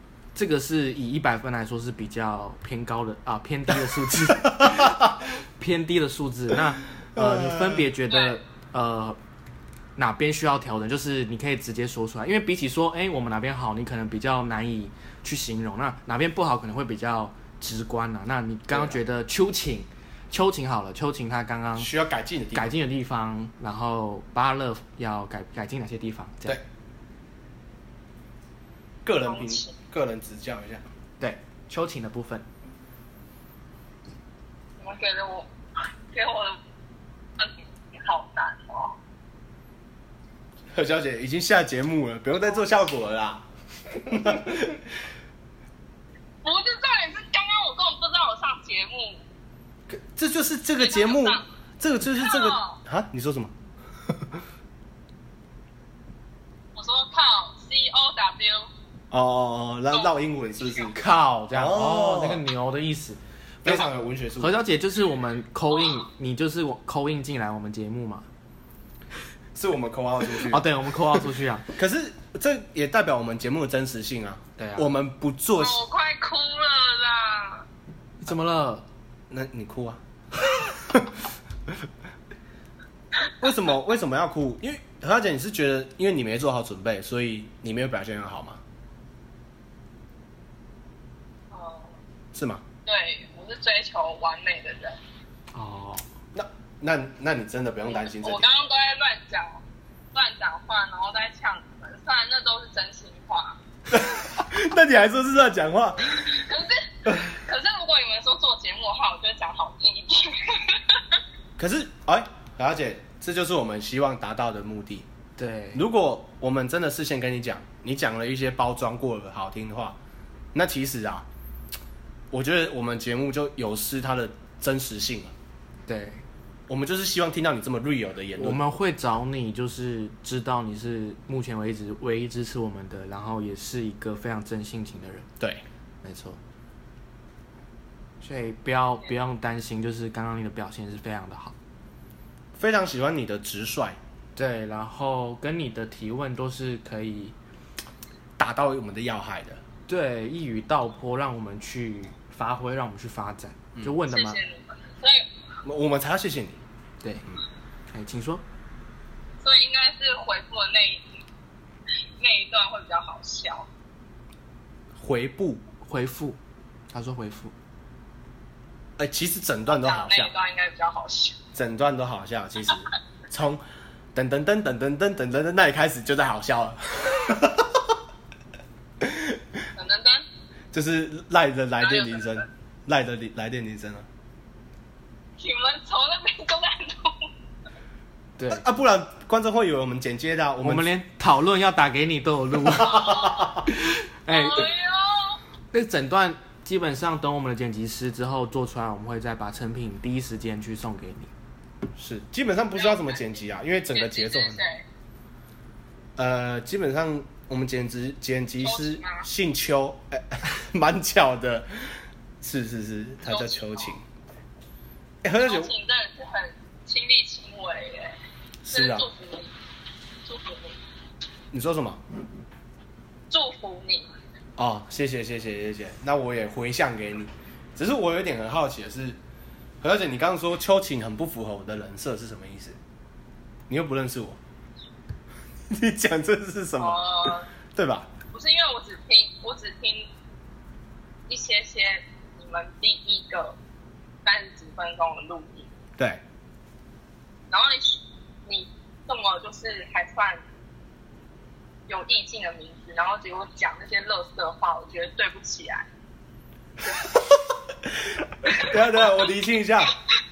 这个是以一百分来说是比较偏高的啊、偏低的数 字，偏低的数字。那呃，你分别觉得呃哪边需要调整？就是你可以直接说出来，因为比起说哎、我们哪边好，你可能比较难以去形容。那哪边不好可能会比较直观呐、那你刚刚觉得秋晴，秋晴好了，秋晴她刚刚需要改进的地啊方改。进的地方，然后巴勒要改改进哪些地方？这样对，个人同评情，个人指教一下。对，秋晴的部分，你们给的我，给我的，嗯，好难哦。贺小姐已经下节目了，不用再做效果了啦。 不是重点是刚刚我根本不知道我上节目，这就是这个节目没办法，这个就是这个靠啊！你说什么？我说靠 C O W，哦哦哦，绕绕英文是不是？靠，这样哦哦，嗯那个牛的意思。非常有文学素何养。小姐就是我们扣印，你就是我扣印进来我们节目嘛？是我们口号出去哦，。对，我们扣号出去 啊。可是这也代表我们节目的真实性啊。对啊我们不做，我快哭了啦！怎么了？那你哭啊？ 为什么为什么要哭？因为何小姐，你是觉得因为你没做好准备，所以你没有表现很好吗？嗯，是吗？对，我是追求完美的人。哦，那那那你真的不用担心这我点。刚刚都在乱讲，乱讲话，然后在呛你们，虽然那都是真心话， 那你还说是在讲哦话？可 是可是如果你们说做节目的话，我就会讲好听一点。可是，哎，小姐，这就是我们希望达到的目的。对，如果我们真的事先跟你讲，你讲了一些包装过的好听的话，那其实啊，我觉得我们节目就有失它的真实性了。对，我们就是希望听到你这么 real 的言我论。们会找你，就是知道你是目前为止唯一支持我们的，然后也是一个非常真性情的人，对，没错。所以不要不用担心，就是刚刚你的表现是非常的好。非常喜欢你的直率，对，然后跟你的提问都是可以打到我们的要害的。对一语道破，让我们去发挥，让我们去发展，就问的谢嘛。谢你们。所以我我们才要谢谢你。对，哎，请说。所以应该是回复的那一那一段会比较好笑。回步，回复，他说回复，哎、其实整段都讲好那笑一，段应该比较好笑。整段都好笑。其实从噔噔噔噔噔噔噔噔噔那里开始就在好笑了，等等等，就是赖的来电铃声哪有赖噔噔，的铃来电铃声啊你们从那边都在 录， 对，啊！不然观众会以为我们剪接的啊、我我们们连讨论要打给你都有 录。哎哎，呦，那整段基本上等我们的剪辑师之后做出来，我们会再把成品第一时间去送给你。是基本上不知道怎么剪辑啊，因为整个节奏是很谁呃，基本上我们剪辑剪辑秋师晴吗姓邱，哎、 蛮巧的，是是是，他叫秋晴。哎、何小周姐晴真的是很亲力亲为耶，是真啊祝，福你，祝福你，你说什么？祝福你。哦，谢谢谢谢谢谢，那我也回向给你。只是我有点很好奇的是，何小姐，你刚刚说秋晴很不符合我的人设是什么意思？你又不认识我， 你讲这是什么？哦，对吧？不是因为我只听，我只听一些些你们第一个三十几分钟的录音，对，然后你你这么就是还算有意境的名字，然后结果讲那些垃圾话，我觉得对不起啊来。等一下等一下，我厘清一下，